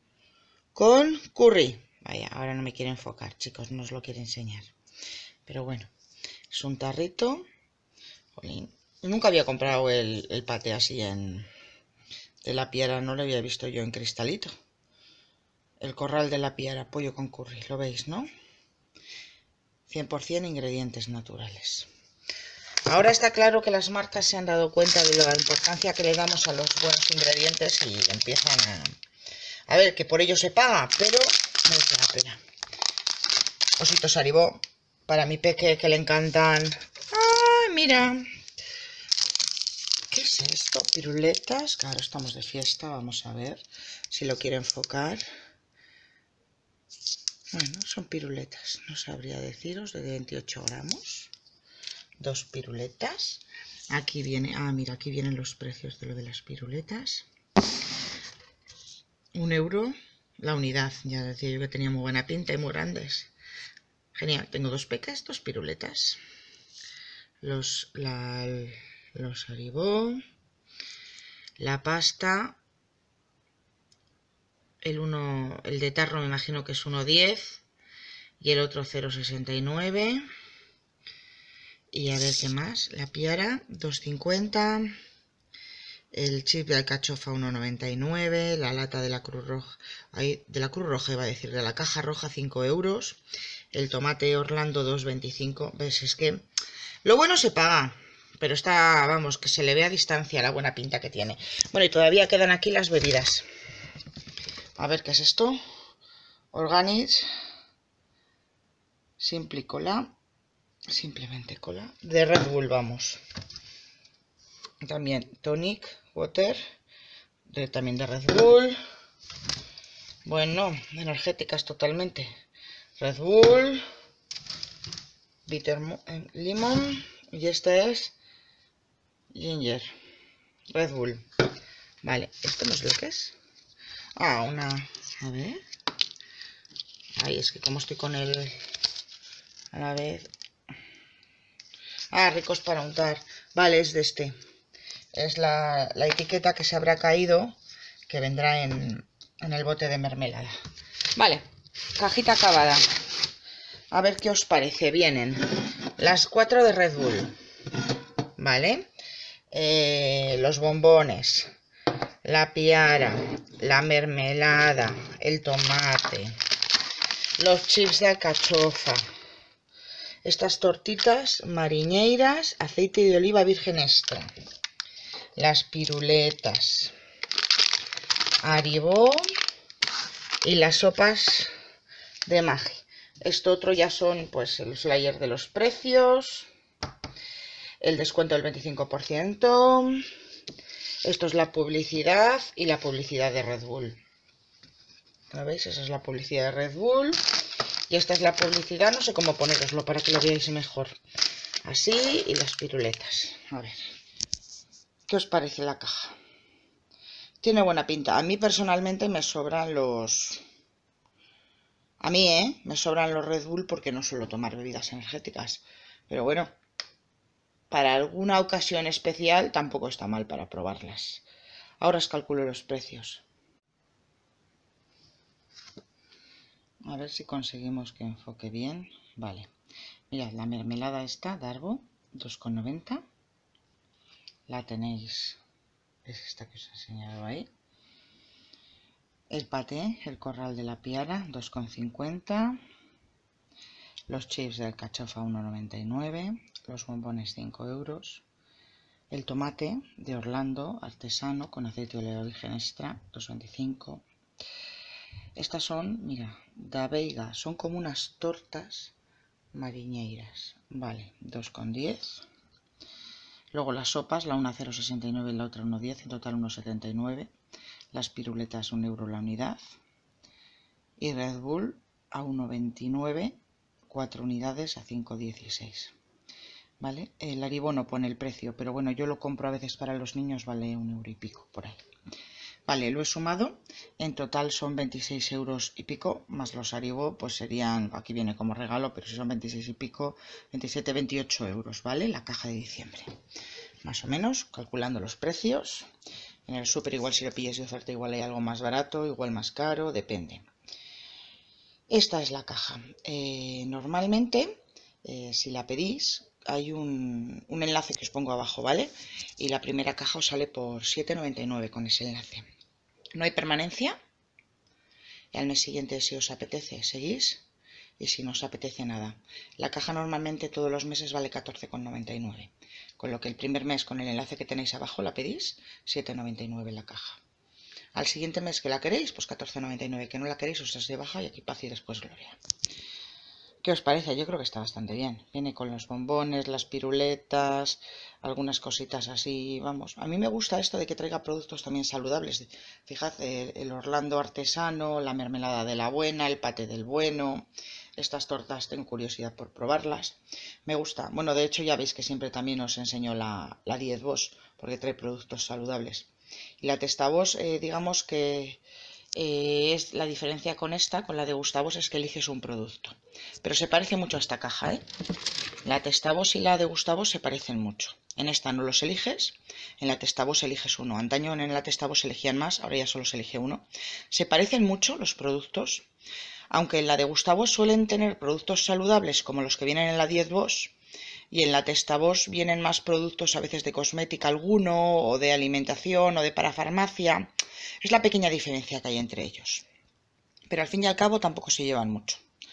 con curry. Vaya, ahora no me quiere enfocar, chicos, no os lo quiero enseñar. Pero bueno, es un tarrito. Jolín, Nunca había comprado el, el pate así en... De la piara, no lo había visto yo en cristalito. El corral de la piara, pollo con curry, lo veis, ¿no? 100% ingredientes naturales. Ahora está claro que las marcas se han dado cuenta de la importancia que le damos a los buenos ingredientes y empiezan a... A ver, que por ello se paga, pero merece la pena. Ositos Aribó, para mi peque que le encantan. ¡Ay, mira! ¿Qué es esto? Piruletas. Claro, estamos de fiesta, vamos a ver si lo quiere enfocar. Bueno, son piruletas, no sabría deciros, de 28 gramos. Dos piruletas. Aquí viene, ah, mira, aquí vienen los precios de lo de las piruletas. Un euro la unidad. Ya decía yo que tenía muy buena pinta y muy grandes. Genial, tengo dos pecas, dos piruletas. Los, la, los. La pasta el, uno, el de tarro me imagino que es 1,10 y el otro 0,69. Y a ver qué más. La piara 2,50. El chip de alcachofa 1,99. La lata de la Cruz Roja. de la Cruz Roja iba a decir. De la caja roja 5 euros. El tomate Orlando 2,25. ¿Ves? Es que lo bueno se paga. Pero está, vamos, que se le ve a distancia la buena pinta que tiene. Bueno, y todavía quedan aquí las bebidas. A ver qué es esto. Organic. Simple Cola. Simplemente cola. De Red Bull, vamos. También Tonic Water. De, también de Red Bull. Bueno, energéticas totalmente. Red Bull. Bitter eh, Lemon. Y este es Ginger. Red Bull. Vale, esto no es lo que es. Ah, una... A ver. Ay, es que como estoy con el... A la vez... Ah, ricos para untar. Vale, es de este. Es la, etiqueta que se habrá caído, que vendrá en, en el bote de mermelada. Vale, cajita acabada. A ver qué os parece. Vienen las cuatro de Red Bull. ¿Vale? Eh, los bombones la piara, la mermelada, el tomate, los chips de alcachofa, estas tortitas mariñeiras, aceite de oliva virgen extra, las piruletas, aribó y las sopas de magi. Esto otro ya son pues el flyer de los precios, el descuento del 25%, esto es la publicidad y la publicidad de Red Bull. ¿Lo veis? Esa es la publicidad de Red Bull. Y esta es la publicidad, no sé cómo poneroslo para que lo veáis mejor. Así y las piruletas. A ver. ¿Qué os parece la caja? Tiene buena pinta. A mí personalmente me sobran los... A mí, ¿eh? Me sobran los Red Bull porque no suelo tomar bebidas energéticas. Pero bueno, para alguna ocasión especial tampoco está mal para probarlas. Ahora os calculo los precios. A ver si conseguimos que enfoque bien. Vale. Mirad, la mermelada está, Darbo, 2,90. La tenéis. Es esta que os he enseñado ahí. El paté, el corral de la piara, 2,50. Los chips del cachofa, 1,99 los bombones 5 euros, el tomate de Orlando artesano con aceite de oliva virgen extra 2,25. Estas son, mira, da veiga, son como unas tortas mariñeiras, vale, 2,10. Luego las sopas, la una 0,69 y la otra 1,10, en total 1,79. Las piruletas 1 euro la unidad. Y Red Bull a 1,29, 4 unidades a 5,16. ¿Vale? El Haribo no pone el precio, pero bueno, yo lo compro a veces para los niños, vale un euro y pico por ahí. Vale, lo he sumado, en total son 26 euros y pico, más los Haribo, pues serían, aquí viene como regalo, pero si son 26 y pico, 27, 28 euros, ¿vale? La caja de diciembre. Más o menos, calculando los precios. En el súper igual si lo pillas de oferta igual hay algo más barato, igual más caro, depende. Esta es la caja. Eh, normalmente, eh, si la pedís, hay un, enlace que os pongo abajo, ¿vale? Y la primera caja os sale por 7,99 con ese enlace. No hay permanencia. Y al mes siguiente, si os apetece, seguís. y si no os apetece nada. La caja normalmente todos los meses vale 14,99. Con lo que el primer mes con el enlace que tenéis abajo la pedís 7,99 la caja. Al siguiente mes que la queréis, pues 14,99. Que no la queréis, os de baja y aquí paz y después gloria. ¿Qué os parece? Yo creo que está bastante bien. Viene con los bombones, las piruletas, algunas cositas así, vamos. A mí me gusta esto de que traiga productos también saludables. Fijad, el Orlando artesano, la mermelada de la buena, el pate del bueno. Estas tortas tengo curiosidad por probarlas. Me gusta. Bueno, de hecho ya veis que siempre también os enseño la, la 10 Boss, porque trae productos saludables. Y la Testabos, eh, digamos que eh, es la diferencia con esta, con la de Gustavos, es que eliges un producto. Pero se parece mucho a esta caja, ¿eh? La Testavos y la de Gustavos se parecen mucho. En esta no los eliges, en la Testavos eliges uno. Antaño en la Testavos elegían más, ahora ya solo se elige uno. Se parecen mucho los productos, aunque en la de Gustavos suelen tener productos saludables como los que vienen en la 10 Boss, y en la Testavos vienen más productos a veces de cosmética alguno, o de alimentación, o de parafarmacia. Es la pequeña diferencia que hay entre ellos. Pero al fin y al cabo tampoco se llevan mucho.